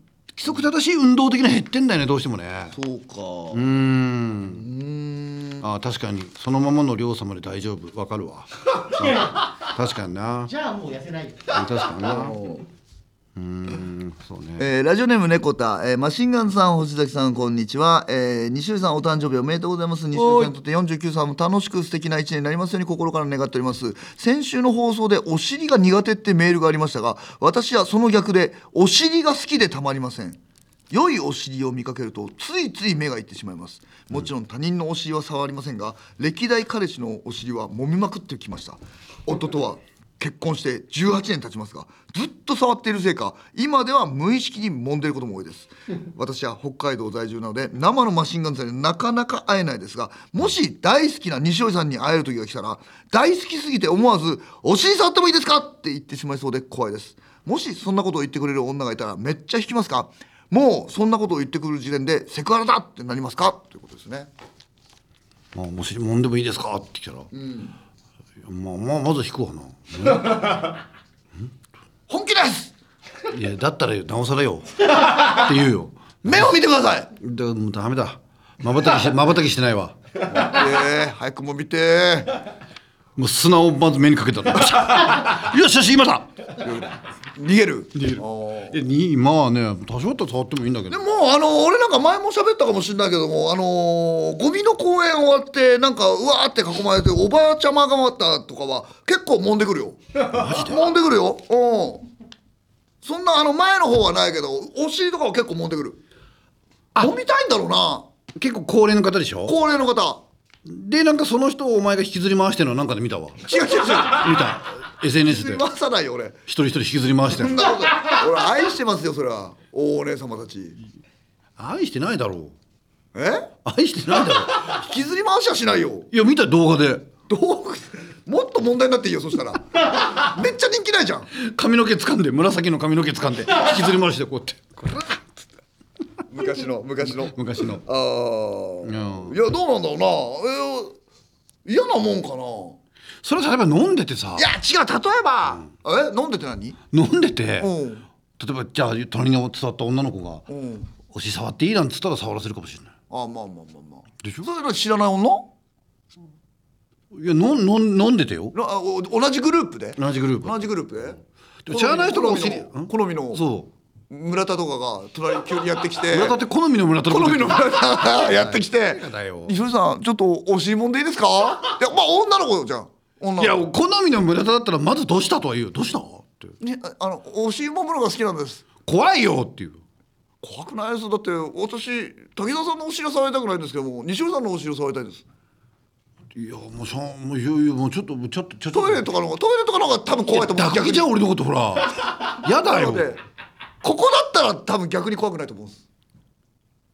規則正しい運動的な減ってんだよねどうしてもねそうかうーんあー確かにそのままの量差まで大丈夫わかるわうん確かになじゃあもう痩せないよ確かになうーんそうねえーラジオネーム猫田、えーマシンガンさん星崎さんこんにちは、えー、西尾さんお誕生日おめでとうございます西尾さんにとって49歳も楽しく素敵な一年になりますように心から願っております先週の放送でお尻が苦手ってメールがありましたが私はその逆でお尻が好きでたまりません良いお尻を見かけるとついつい目がいってしまいますもちろん他人のお尻は触りませんが歴代彼氏のお尻は揉みまくってきました夫とは結婚して18年経ちますがずっと触っているせいか今では無意識に揉んでいることも多いです私は北海道在住なので生のマシンガンズでなかなか会えないですがもし大好きな西尾さんに会える時が来たら大好きすぎて思わず「お尻触ってもいいですか?」って言ってしまいそうで怖いですもしそんなことを言ってくれる女がいたらめっちゃ引きますかもうそんなことを言ってくる時点でセクハラだってなりますかということですねまあ、もし揉んでもいいですかって来たら、まあ、まあ、まず引くわな。本気ですいや、だったらよ、なおさらよ。って言うよ。目を見てくださいだ、もうダメだ。ま ばたきし、まばたきしてないわ。えー、早くも見てもう砂をまず目にかけたの。よしよし、今だ。逃げるえ、に、今はね、多少だったら触ってもいいんだけでど。もあの俺なんか前も喋ったかもしれないけどもあのーゴミの公園終わってなんかうわーって囲まれておばあちゃまがまったとかは結構揉んでくるよ揉んでくるようんそんなあの前の方はないけどお尻とかは結構揉んでくる揉みたいんだろうな結構高齢の方でしょ高齢の方で、なんかその人をお前が引きずり回してるのなんかで見たわ。違う違う違う見た。SNS で。まさないよ俺一人一人引きずり回してるそん。なこと俺愛してますよそれはお姉様たち愛してないだろう。え愛してないだろ引きずり回しはしないよう。いや、見た動画で。どうもっと問題になっていいよそしたらめっちゃ人気ないじゃん髪の毛掴んで紫の髪の毛掴んで引きずり回してこうやって昔の昔の昔のああうんいやどうなんだろうな、えー嫌なもんかなそれは例えば飲んでてさいや違う例えば、え飲んでて何飲んでてうん例えばじゃあ隣に座った女の子がうん「お尻触っていい?」なんつったら触らせるかもしれないあまあまあまあまあでしょそれは知らない女いやのの飲んでてよなあお同じグループで同じグループ同じグループでで知らない人がお好み尻のん好みのそ村田とかが隣に急にやってきてう村田って好みの村田の好ことみの村 田がやってきてだよ「石森さんちょっとお尻もんでいいですか?」いやまあ女の子じゃん女の子いや好みの村田だったらまず「どうした?」とは言うよ「どうした?」ってねああのお尻もんものが好きなんです「怖いよ」っていう怖くないですだって私滝沢さんのお尻は触りたくないんですけども西尾さんのお尻を触りたいですいやもうしゃんもういやいやもうちょっともうちょっとちょっとトイレとかの方がトイレとかの方が多分怖いと思う抱きじゃん俺のことほ らやだなよのでここだったら多分逆に怖くないと思うんです